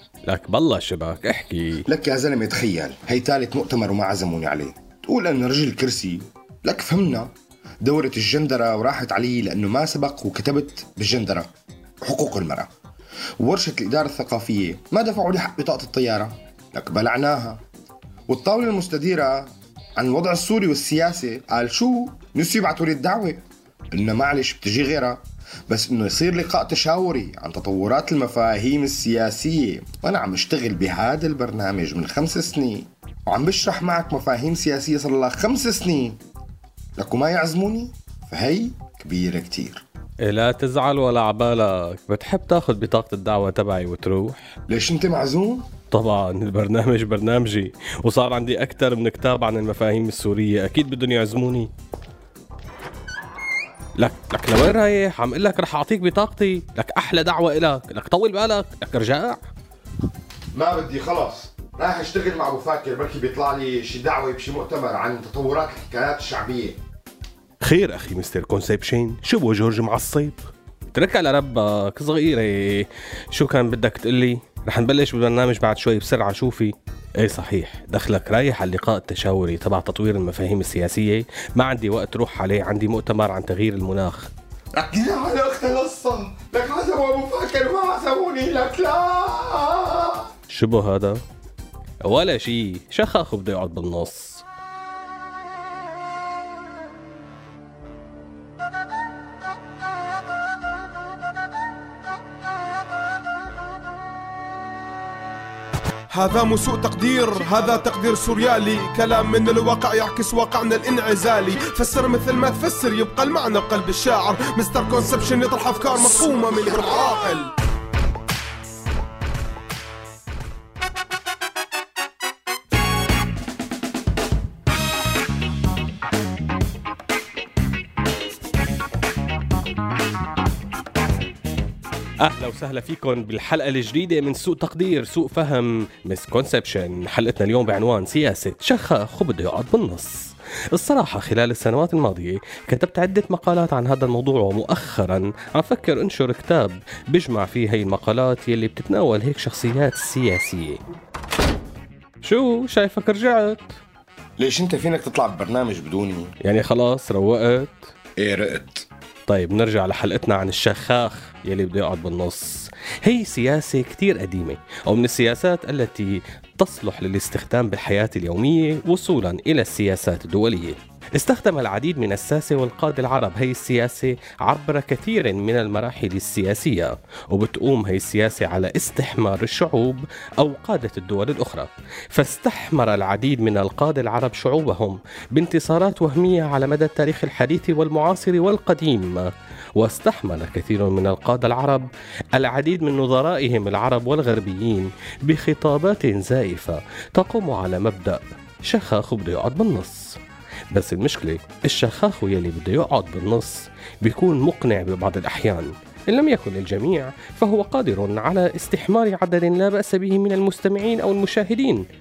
لك بالله شبك احكي. لك يا زلمة تخيل هي ثالث مؤتمر وما عزموني عليه. تقول ان رجل الكرسي لك فهمنا. دورة الجندرة وراحت علي لأنه ما سبق وكتبت بالجندرة. حقوق المرأة. ورشة الإدارة الثقافية. ما دفعوا لي حق بطاقة الطيارة. لك بلعناها. والطاولة المستديرة عن الوضع السوري والسياسة قال شو؟ نسوا يبعثوا لي الدعوة. قلنا معلش بتجي غيرها. بس إنه يصير لقاء تشاوري عن تطورات المفاهيم السياسية. وأنا عم اشتغل بهذا البرنامج من خمس سنين. وعم بشرح معك مفاهيم سياسية صار لها خمس سنين. لك وما يعزموني؟ فهي كبيرة كتير. إيه لا تزعل ولا عبالك. بتحب تاخد بطاقة الدعوة تبعي وتروح؟ ليش أنت معزوم؟ طبعا البرنامج برنامجي. وصار عندي أكثر من كتاب عن المفاهيم السورية. أكيد بدهم يعزموني. لك لك لوين رايح؟ عم أقول لك رح أعطيك بطاقتي، لك أحلى دعوة إلك، لك طول بالك، لك رجاع ما بدي خلص. رايح أشتغل مع أبو فاكر. بركي بيطلع لي شي دعوة بشي مؤتمر عن تطورات الحكايات الشعبية. خير أخي مستر كونسبشن شو بو جورج معصب اترك على ربك صغيرة. شو كان بدك تقلي رح نبلش بالبرنامج بعد شوي بسرعة. شوفي إيه صحيح. دخلك رايح على اللقاء التشاوري تبع تطوير المفاهيم السياسية. ما عندي وقت روح عليه. عندي مؤتمر عن تغيير المناخ. لك يا على اخت القصة لك عزموا ابو فاكر ما عزموني لك. لا. شو بو هذا؟ ولا شي. شخخ بده يقعد بالنص. هذا مو سوء تقدير هذا تقدير سوريالي. كلام من الواقع يعكس واقعنا الانعزالي. فسر مثل ما تفسر يبقى المعنى بقلب الشاعر. مستر كونسبشن يطرح أفكار مفهومة من العاقل. أهلا وسهلا فيكم بالحلقة الجديدة من سوء تقدير سوء فهم مسكونسبشن حلقتنا اليوم بعنوان سياسة شخخ وبده يقعد بالنص. الصراحة خلال السنوات الماضية كتبت عدة مقالات عن هذا الموضوع ومؤخرا عم فكر انشر كتاب بيجمع فيه هي المقالات يلي بتتناول هيك شخصيات سياسية. شو؟ شايفك رجعت؟ ليش انت فينك تطلع ببرنامج بدوني؟ يعني خلاص روقت؟ إيه رقت. طيب نرجع لحلقتنا عن الشخاخ يلي بده يقعد بالنص. هي سياسة كتير قديمة أو من السياسات التي تصلح للاستخدام بالحياة اليومية وصولا إلى السياسات الدولية. استخدم العديد من الساسة والقادة العرب هي السياسة عبر كثير من المراحل السياسية وبتقوم هي السياسة على استحمار الشعوب أو قادة الدول الأخرى. فاستحمر العديد من القادة العرب شعوبهم بانتصارات وهمية على مدى التاريخ الحديث والمعاصر والقديم. واستحمل كثير من القادة العرب العديد من نظرائهم العرب والغربيين بخطابات زائفة تقوم على مبدأ شخاخ بده يقعد بالنص بس المشكلة الشخاخ يلي بده يقعد بالنص بيكون مقنع ببعض الأحيان. إن لم يكن الجميع فهو قادر على استحمار عدد لا بأس به من المستمعين أو المشاهدين.